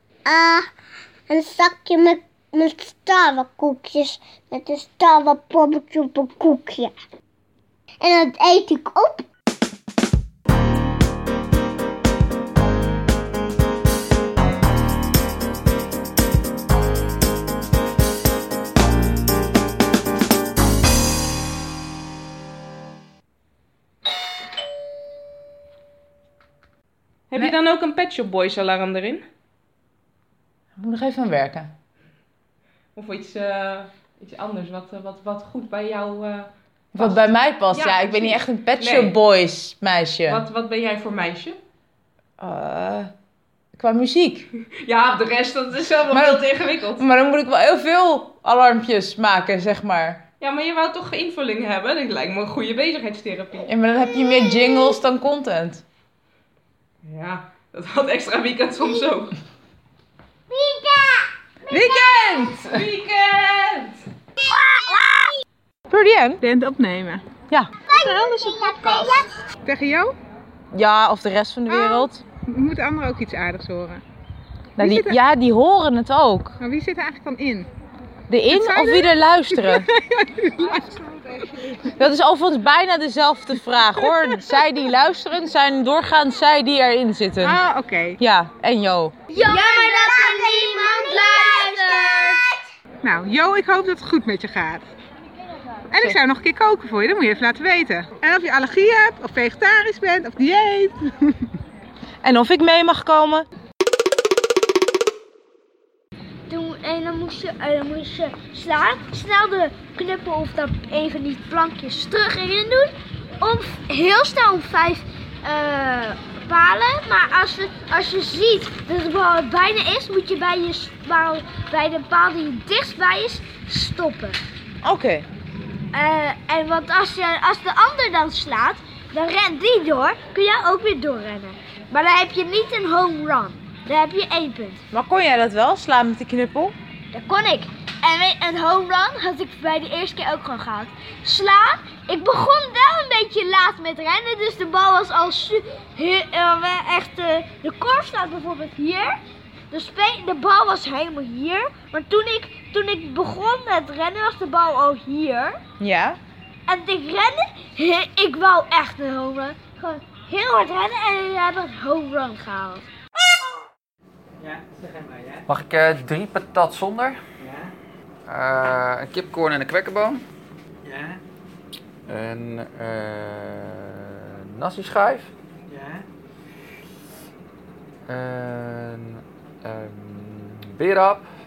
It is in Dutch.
Ah, een zakje met, met starwekoekjes. Met een starwepoppetje op een koekje. En dat eet ik op. Heb Nee. je dan ook een Pet Shop Boys alarm erin? Moet nog even aan werken. Of iets, eh, iets anders wat, eh, wat, wat goed bij jou... eh, Wat bij mij past, ja. Ja, ik ben niet echt precies. een Pet Nee. Shop Boys meisje. wat, wat ben jij voor meisje? Eh, qua muziek. Ja, de rest dat is allemaal Maar heel dat- te ingewikkeld. Maar dan moet ik wel heel veel alarmpjes maken, zeg maar. Ja, maar je wou toch invulling hebben? Dat lijkt me een goede bezigheidstherapie. Ja, maar dan heb je meer jingles dan content. Ja, dat had extra weekend soms ook. Weekend! Weekend! Purdian? Dit opnemen. Ja. Tegen jou? Ja, of de rest van de wereld. Moeten anderen ook iets aardigs horen? Nou, die, ja, die horen het ook. Maar wie zit er eigenlijk dan in? De in Het zijn of wie er luisteren? Dat is overigens bijna dezelfde vraag hoor. Zij die luisteren zijn doorgaans zij die erin zitten. Ah, oké. Ja, en Jo. Jammer dat er niemand luistert. Nou, Jo, ik hoop dat het goed met je gaat. En ik zou nog een keer koken voor je, dat moet je even laten weten. En of je allergie hebt, of vegetarisch bent, of dieet. En of ik mee mag komen? Toen, en dan moest je, en dan moest je slaan. eh, Snel de knuppel of dat een van die plankjes terug erin doen. Om, heel snel om vijf eh, palen. Maar als, het, als je ziet dat de bal er bijna is, moet je bij, je s- paal, bij de paal die het dichtstbij is stoppen. Oké. Eh, en want als, je, als de ander dan slaat, dan rent die door, kun jij ook weer doorrennen. Maar dan heb je niet een home run. Dan heb je één punt. Maar kon jij dat wel slaan met de knuppel? Dat kon ik. En weet- een home run had ik bij de eerste keer ook gewoon gehaald. Slaan. Ik begon wel een beetje laat met rennen, dus de bal was al su- he- eh, we- echt. eh, de korf staat bijvoorbeeld hier. De, spe- de bal was helemaal hier. Maar toen ik, toen ik begon met rennen, was de bal al hier. Ja. En ik rende. He- Ik wou echt een home run. Gewoon heel hard rennen en we hebben een home run gehaald. Mag ik eh, drie patat zonder? Ja. een kipcorn en een kwekkenboom. Ja, Een eh nasi schijf. ja, Een ehm berap.